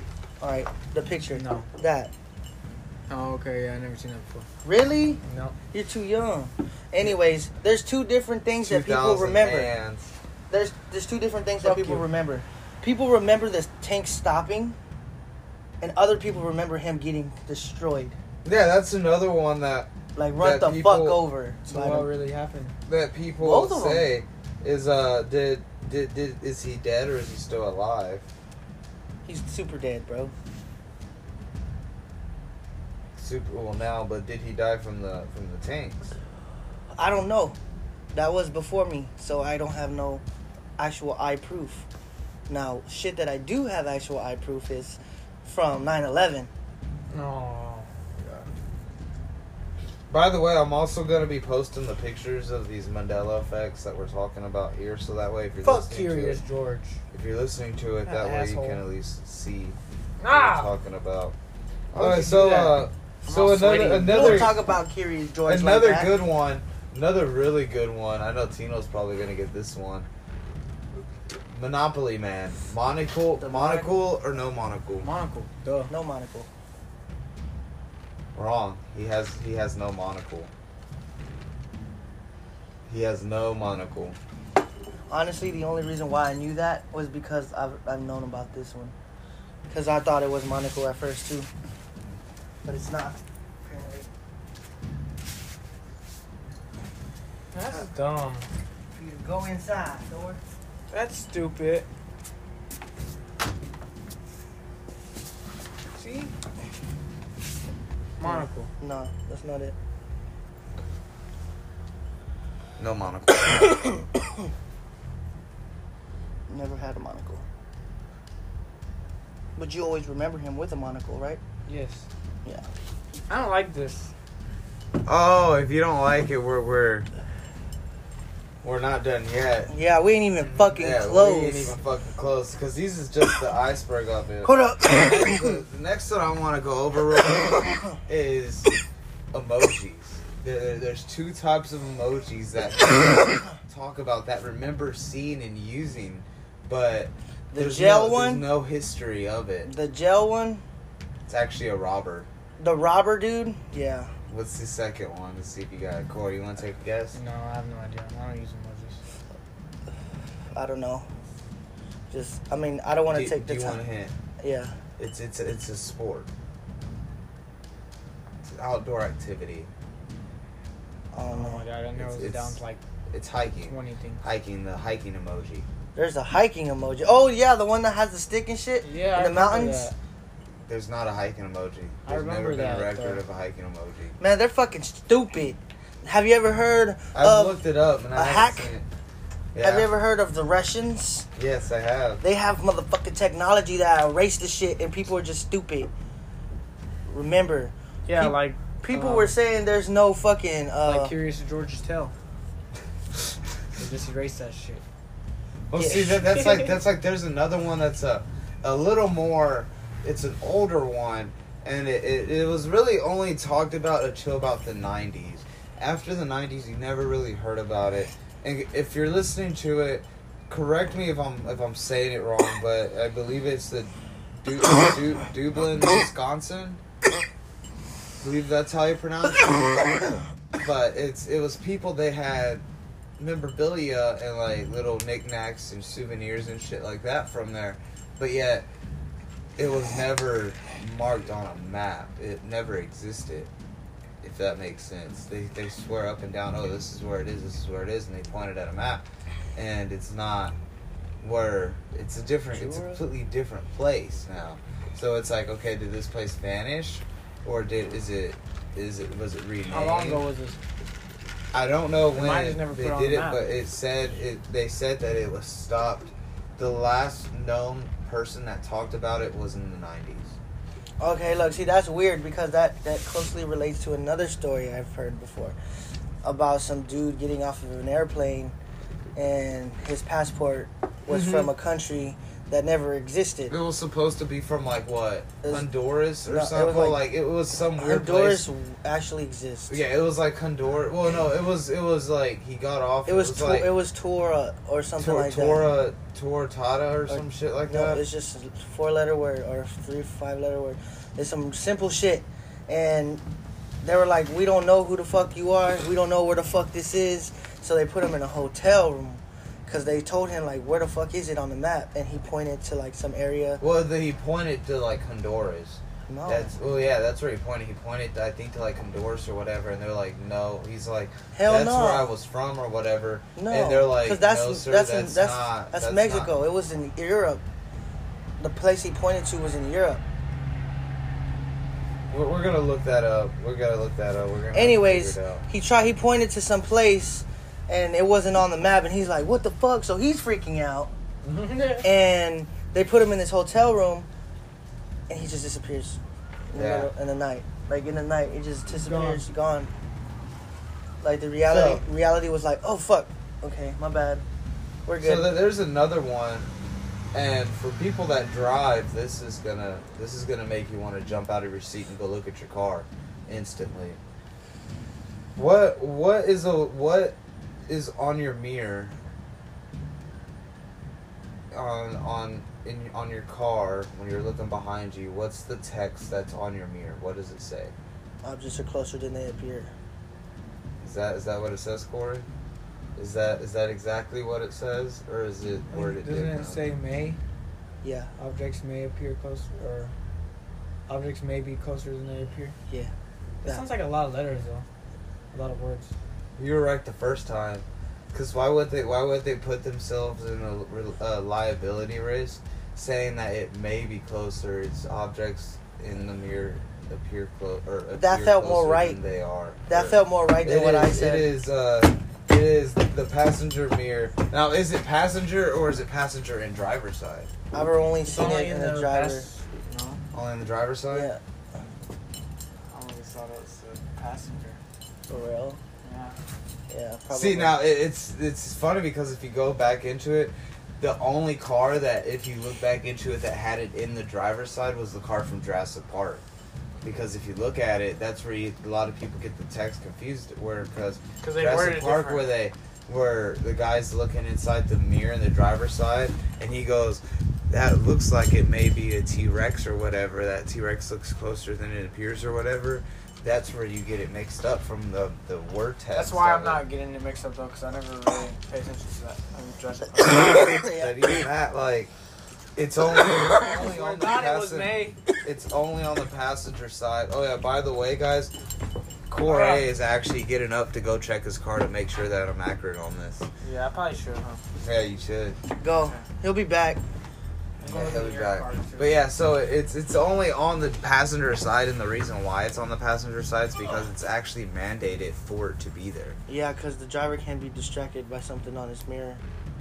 All right, the picture. No. That. Oh, okay. Yeah, I never seen that before. Really? No. You're too young. Anyways, there's two different things that people remember. 2000 hands. There's there's two different things that Fuck people you. remember. People remember this tank stopping, and other people remember him getting destroyed, Yeah, that's another one that like run That the people- fuck over. So by what them. really happened? that people Both of 'em. say is uh did, did did is he dead or is he still alive? He's super dead, bro. Super well now, but did he die from the from the tanks? I don't know. That was before me, so I don't have no actual eye proof. Now, shit that I do have actual eye proof is from 9/11. No. By the way, I'm also gonna be posting the pictures of these Mandela effects that we're talking about here, so that way if you're Fuck listening Curious to George. it, if you're listening to it, That that way asshole. you can at least see Ah. what we're talking about. Why would All you right, do so that? uh, so all another sweaty. We'll another talk about Curious George. like Another that. good one. Another really good one. I know Tino's probably gonna get this one. Monopoly man. Monocle The monocle or no monocle? Monocle. Duh. No monocle. Wrong. He has he has no monocle. He has no monocle. Honestly, the only reason why I knew that was because I've, I've known about this one. Because I thought it was Monaco at first, too. But it's not. Apparently. That's dumb. For you to go inside, door. That's stupid. See? Monocle. No, that's not it. No monocle. Never had a monocle. But you always remember him with a monocle, right? Yes. Yeah. I don't like this. oh, if you don't like it, we're we're we're not done yet. Yeah, we ain't even fucking yeah, close. we ain't even fucking close because these is just the iceberg of it. Hold up. the, the next one I want to go over real quick is emojis. There, there- there's two types of emojis that talk about that remember seeing and using, but The there's gel no, one? There's no history of it. the gel one, It's actually a robber. the robber dude, yeah. What's the second one? Let's see if you got it. Corey, you want to take a guess? No, I have no idea. I don't use emojis. I don't know. Just, I mean, I don't want do, to take do the you want a time. hint? Yeah. It's it's a, it's a sport. It's an outdoor activity. I Oh don't know. my god, I know It's- it's, it's- down to like It's hiking. 20 things. Hiking the hiking emoji. There's a hiking emoji. Oh yeah, the one that has the stick and shit. Yeah, in the I remember mountains. that. There's not a hiking emoji. I There's never remember been a that, record though. of a hiking emoji. Man, they're fucking stupid. Have you ever heard I've of? looked it up and I a haven't hack? seen it. Yeah. Have you ever heard of the Russians? Yes, I have. They have motherfucking technology that erase the shit, and people are just stupid. Remember, Yeah, Peop- like people um, were saying there's no fucking. Uh, like Curious George's tail. They just erase that shit. Well, Yeah. Oh, see that, that's like that's like there's another one that's a a little more. It's an older one, and it, it, it was really only talked about until about the '90s. After the '90s, you never really heard about it. And if you're listening to it, correct me if I'm if I'm saying it wrong, but I believe it's the du- du- Dublin, Wisconsin. I believe that's how you pronounce it. But it's it was people they had memorabilia and like little knickknacks and souvenirs and shit like that from there. But yet, it was never marked on a map. It never existed. if that makes sense. They, they swear up and down, oh, this is where it is, this is where it is, and they pointed at a map, and it's not where it's a different, it's a Jura? completely different place now. So it's like, okay, did this place vanish, or did is it is it was it renamed? How long ago was this? I don't know They when might it- just never they put it on did the it, map. but it said it. They said that it was stopped. The last known person that talked about it was in the nineties. Okay, look, see that's weird because that that closely relates to another story I've heard before about some dude getting off of an airplane and his passport was Mhm. from a country that never existed. Mm-hmm. It was supposed to be from like what It was- Honduras or No, it was something. like- like, it was some weird Honduras place. actually exists. Yeah, it was like Honduras. Well, no, it was it was like he got off. It was Tor- like it was Tora or something Tor- like that. Tora Tortada or, some shit like No, that. it's just a four letter word or three five letter word. It's some simple shit, and they were like, "We don't know who the fuck you are. We don't know where the fuck this is." So they put him in a hotel room because they told him like, "Where the fuck is it on the map?" And he pointed to like some area. Well, then he pointed to like Honduras. No, That's well, yeah, that's where he pointed. He pointed, I think, to like Honduras or whatever, and they're like, no. He's like, Hell that's no. where I was from or whatever. no, and they're like, that's no, sir, that's that's, in- that's, not. that's not- Mexico. It was in Europe. The place he pointed to was in Europe. We're, we're gonna look that up. We're gonna look that up. We're gonna. Anyways, figure it out. he tried. He pointed to some place, and it wasn't on the map. And he's like, "What the fuck?" So he's freaking out. and they put him in this hotel room, and he just disappears. In the, Yeah. middle, in the night, like in the night, he just disappears, gone. Like the reality, So- reality was like, "Oh fuck, okay, my bad, we're good." So th- there's another one, and for people that drive, this is gonna this is gonna make you want to jump out of your seat and go look at your car instantly. What what is a what is on your mirror on on in on your car when you're looking behind you? What's the text that's on your mirror? What does it say? Objects are closer than they appear. Is that is that what it says, Corey? Is that is that exactly what it says, or is it worded Doesn't differently? it say May? Yeah, Objects may appear closer, or objects may be closer than they appear. yeah. That Yeah. sounds like a lot of letters, though. A lot of words. You were right the first time, because why would they? Why would they put themselves in a, re- a liability risk, saying that it may be closer? It's objects in the mirror appear close, or appear That felt more closer than right. They are. That Or- felt more right than It what I is- said. It is. Uh, it is the passenger mirror. Now, is it passenger or is it passenger and driver's side? I've only seen it in the driver. No, Only in the driver's side. Yeah, I always thought it was the passenger. for real. Yeah. Yeah. Probably. See now, it, it's it's funny because if you go back into it, the only car that if you look back into it that had it in the driver's side was the car from Jurassic Park. Because if you look at it, that's where you, a lot of people get the text confused. Where because Because Jurassic Park, where they where the guy's looking inside the mirror in the driver's side, and he goes, "That looks like it may be a T Rex or whatever. That T Rex looks closer than it appears or whatever." That's where you get it mixed up from the the word text. That's why of I'm it. not getting it mixed up though, because I never really pay attention to that. I'm Jurassic Park. yeah. that even that like it's only, it's only I on the thought it was passen- May. it's only on the passenger side. Oh yeah, by the way guys, Corey Yeah. is actually getting up to go check his car to make sure that I'm accurate on this. Yeah, I probably should, huh? Yeah, you should. Go. He'll be back. Yeah, he'll be back. But yeah, so it's it's only on the passenger side and the reason why it's on the passenger side is because it's actually mandated for it to be there. Yeah, because the driver can be distracted by something on his mirror.